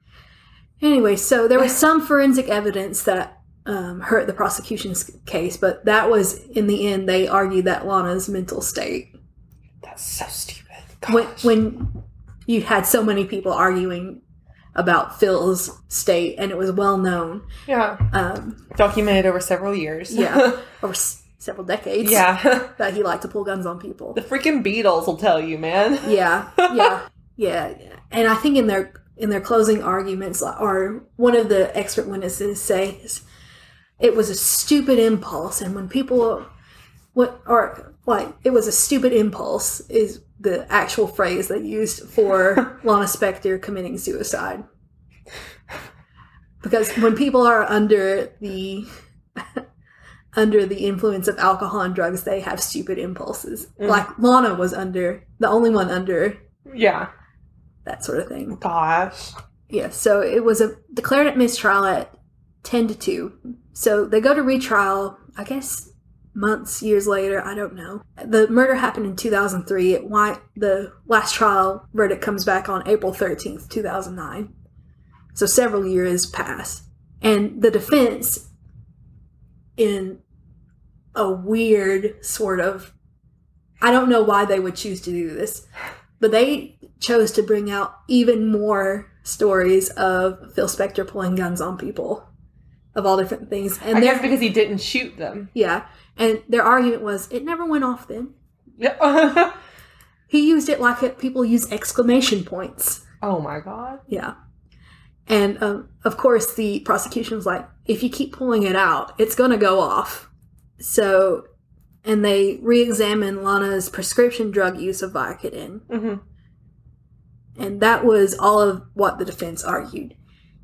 Anyway, so there was some forensic evidence that um, hurt the prosecution's case, but that was, in the end, they argued that Lana's mental state. That's so stupid. when, Gosh. when you had so many people arguing about Phil's state, and it was well known yeah, um, documented over several years. Yeah. over s- several decades yeah. that he liked to pull guns on people. The freaking Beatles will tell you, man. Yeah, yeah, yeah. yeah. And I think in their in their closing arguments, like, or one of the expert witnesses says, "It was a stupid impulse," and when people what or like it was a stupid impulse is the actual phrase they used for Lana Spector committing suicide. Because when people are under the under the influence of alcohol and drugs, they have stupid impulses. Mm. Like Lana was under the only one under Yeah. that sort of thing. Gosh. Yeah, so it was a declared at mistrial at ten to two. So they go to retrial. I guess months, years later, I don't know. The murder happened in 2003. It, why, the last trial verdict comes back on April 13th, 2009. So several years passed. And the defense, in a weird sort of, I don't know why they would choose to do this, but they chose to bring out even more stories of Phil Spector pulling guns on people of all different things. And I their- guess because he didn't shoot them. yeah. And their argument was it never went off then. Yeah. He used it like it, people use exclamation points. oh my god. Yeah. And um, of course, the prosecution was like, if you keep pulling it out, it's going to go off. So, and they re examined Lana's prescription drug use of Vicodin. hmm And that was all of what the defense argued.